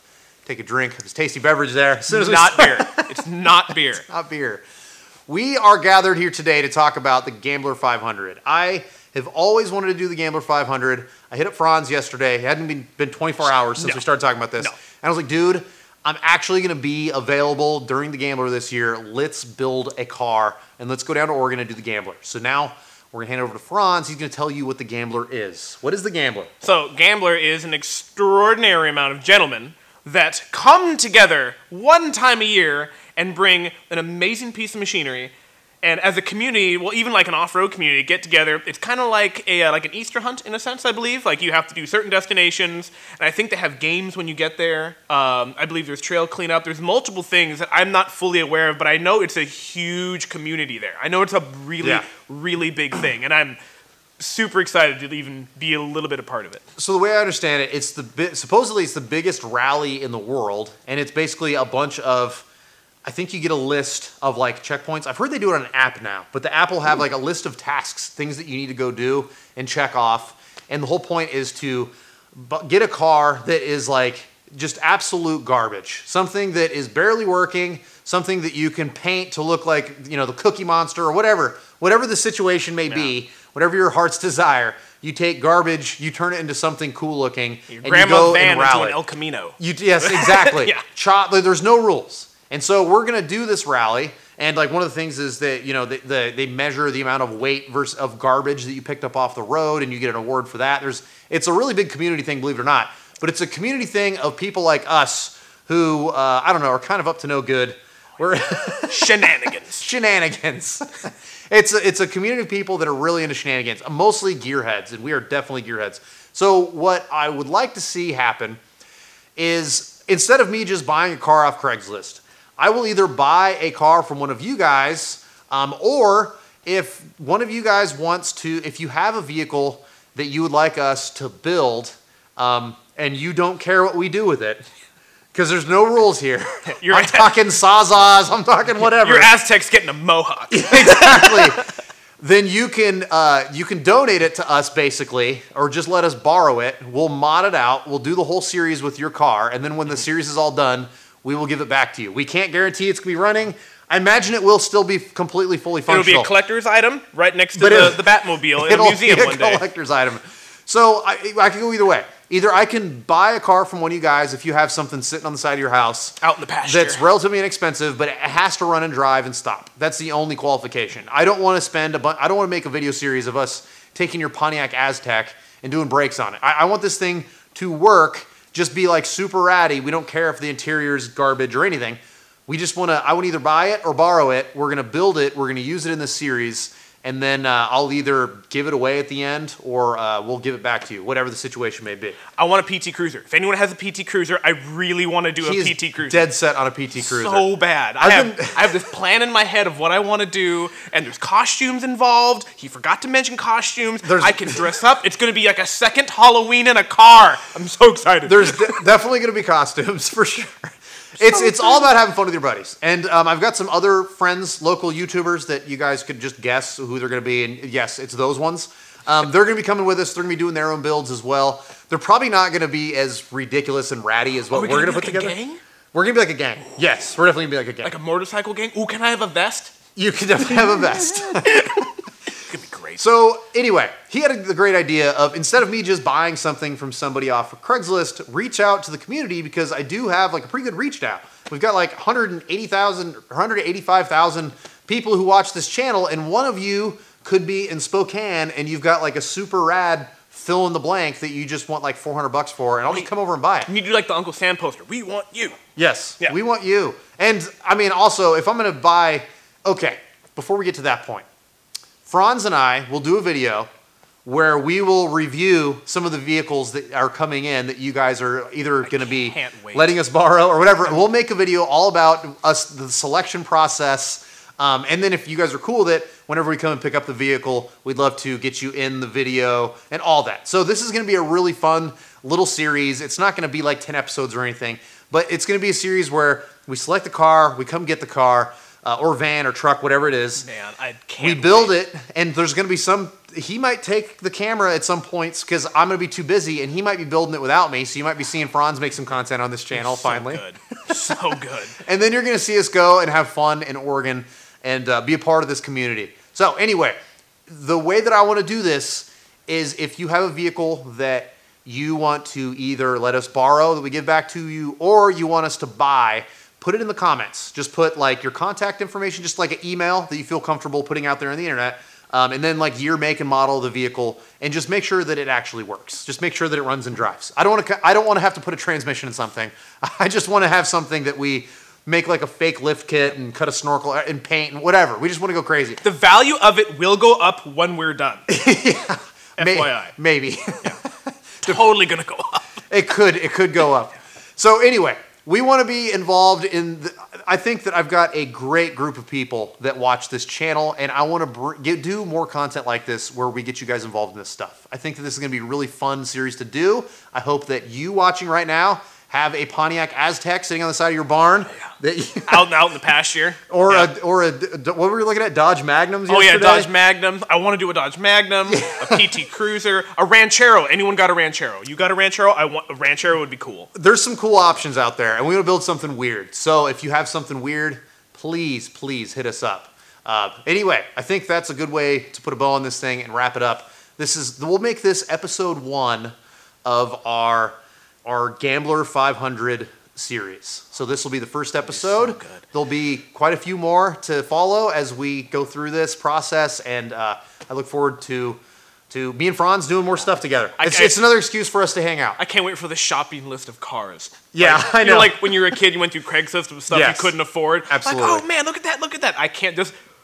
take a drink of his tasty beverage there. As soon as It's not beer. It's not beer. not beer. We are gathered here today to talk about the Gambler 500. I have always wanted to do the Gambler 500. I hit up Franz yesterday. It hadn't been, been 24 hours since No. we started talking about this. No. And I was like, dude, I'm actually going to be available during the Gambler this year. Let's build a car and let's go down to Oregon and do the Gambler. So now we're going to hand it over to Franz. He's going to tell you what the Gambler is. What is the Gambler? So, Gambler is an extraordinary amount of gentlemen that come together one time a year and bring an amazing piece of machinery. And as a community, well, even like an off-road community, get together. It's kind of like a uh, like an Easter hunt in a sense, I believe. Like you have to do certain destinations, and I think they have games when you get there. Um, I believe there's trail cleanup. There's multiple things that I'm not fully aware of, but I know it's a huge community there. I know it's a really, Yeah. really big thing, and I'm super excited to even be a little bit a part of it. So the way I understand it, it's the bi- supposedly it's the biggest rally in the world, and it's basically a bunch of. I think you get a list of like checkpoints. I've heard they do it on an app now, but the app will have like a list of tasks, things that you need to go do and check off. And the whole point is to get a car that is like just absolute garbage, something that is barely working, something that you can paint to look like you know the Cookie Monster or whatever, whatever the situation may be, whatever your heart's desire. You take garbage, you turn it into something cool looking, Your and you go and rally. El Camino. You, yes, exactly. Yeah. Chop, there's no rules. And so we're going to do this rally. And like one of the things is that, you know, the, the, they measure the amount of weight versus of garbage that you picked up off the road and you get an award for that. There's, it's a really big community thing, believe it or not. But it's a community thing of people like us who, uh, I don't know, are kind of up to no good. We're Shenanigans. shenanigans. it's a, it's a community of people that are really into shenanigans, mostly gearheads, and we are definitely gearheads. So what I would like to see happen is instead of me just buying a car off Craigslist, I will either buy a car from one of you guys, um, or if one of you guys wants to, if you have a vehicle that you would like us to build, um, and you don't care what we do with it. Because there's no rules here. You're I'm talking sawzalls. I'm talking whatever Your Aztek's getting a mohawk. exactly. then you can uh, you can donate it to us basically, or just let us borrow it. We'll mod it out. We'll do the whole series with your car, and then when the series is all done, we will give it back to you. We can't guarantee it's gonna be running. I imagine it will still be completely fully functional. It'll be a collector's item right next to But the, it- the Batmobile in a It'll museum be a one day. collector's item. So I, I can go either way. Either I can buy a car from one of you guys if you have something sitting on the side of your house Out in the pasture. that's relatively inexpensive, but it has to run and drive and stop. That's the only qualification. I don't want to spend a bunch. I don't want to make a video series of us taking your Pontiac Aztek and doing brakes on it. I, I want this thing to work, just be like super ratty. We don't care if the interior is garbage or anything. We just want to. I want to either buy it or borrow it. We're gonna build it. We're gonna use it in this series. And then uh, I'll either give it away at the end or uh, we'll give it back to you, whatever the situation may be. I want a PT Cruiser. If anyone has a PT Cruiser, I really want to do He a PT Cruiser. dead set on a PT Cruiser. So bad. I I've have been- I have this plan in my head of what I want to do, and there's costumes involved. He forgot to mention costumes. There's- I can dress up. It's gonna be like a second Halloween in a car. I'm so excited. There's de- definitely going to be costumes for sure. It's it's all about having fun with your buddies, and um, I've got some other friends, local YouTubers that you guys could just guess who they're going to be, and yes, it's those ones. Um, they're going to be coming with us. They're going to be doing their own builds as well. They're probably not going to be as ridiculous and ratty as what we are going to be put like a together. gang? We're going to be like a gang. Yes, we're definitely going to be like a gang. like a motorcycle gang. Ooh, can I have a vest? you can definitely have a vest. It could be great. So anyway, he had the great idea of instead of me just buying something from somebody off of Craigslist, reach out to the community because I do have like a pretty good reach now. We've got like 180,000, 185,000 people who watch this channel, and one of you could be in Spokane, and you've got like a super rad fill in the blank that you just want like 400 bucks for, and I'll just come over and buy it. You do like the Uncle Sam poster. We want you. Yes, Yeah. we want you. And I mean, also, if I'm going to buy, okay, before we get to that point, Franz and I will do a video where we will review some of the vehicles that are coming in that you guys are either going to be letting us borrow or whatever. We'll make a video all about us, the selection process. Um, and then if you guys are cool with it, whenever we come and pick up the vehicle, we'd love to get you in the video and all that. So this is going to be a really fun little series. It's not going to be like 10 episodes or anything, but it's going to be a series where we select the car, we come get the car, uh, or van or truck, whatever it is. Man, I We can't. build wait. it, and there's going to be some he might take the camera at some points because I'm gonna be too busy, and he might be building it without me. So you might be seeing Franz make some content on this channel finally. So good. So good. and then you're going to see us go and have fun in Oregon and uh, be a part of this community. So, anyway, the way that I want to do this is if you have a vehicle that you want to either let us borrow that we give back to you or you want us to buy, put it in the comments. Just put like your contact information, just like an email that you feel comfortable putting out there on the internet. Um, and then like year, make, and model of the vehicle, and just make sure that it actually works. Just make sure that it runs and drives. I don't want to. I don't want to have to put a transmission in something. I just want to have something that we make like a fake lift kit and cut a snorkel uh, and paint and whatever. We just want to go crazy. The value of it will go up when we're done. May- FYI. maybe Totally gonna go up. it could. It could go up. So anyway, we want to be involved in. The, I think that I've got a great group of people that watch this channel, and I want to br- get, do more content like this where we get you guys involved in this stuff. I think that this is going to be a really fun series to do. I hope that you watching right now have a Pontiac Aztek sitting on the side of your barn that you, Out and out in the pasture. or Yeah. a or a what were we looking at Dodge Magnums Oh yeah. Dodge Magnum. I want to do a Dodge Magnum, a PT Cruiser, a Ranchero. Anyone got a Ranchero? You got a Ranchero? I want a Ranchero would be cool. there's some cool options out there, and we want to build something weird. So if you have something weird, please, please hit us up. Uh, anyway, I think that's a good way to put a bow on this thing and wrap it up. This is we'll make this episode one of our our Gambler 500 series. So this will be the first episode. good. There'll be quite a few more to follow as we go through this process, and uh, I look forward to to me and Franz doing more stuff together. I- It's, I- it's another excuse for us to hang out. I can't wait for the shopping list of cars. Yeah, Like, I You know, know. like when you were a kid, you went through Craigslist with stuff Yes. you couldn't afford. Absolutely. Like, oh man, look at that! Look at that! I can't just.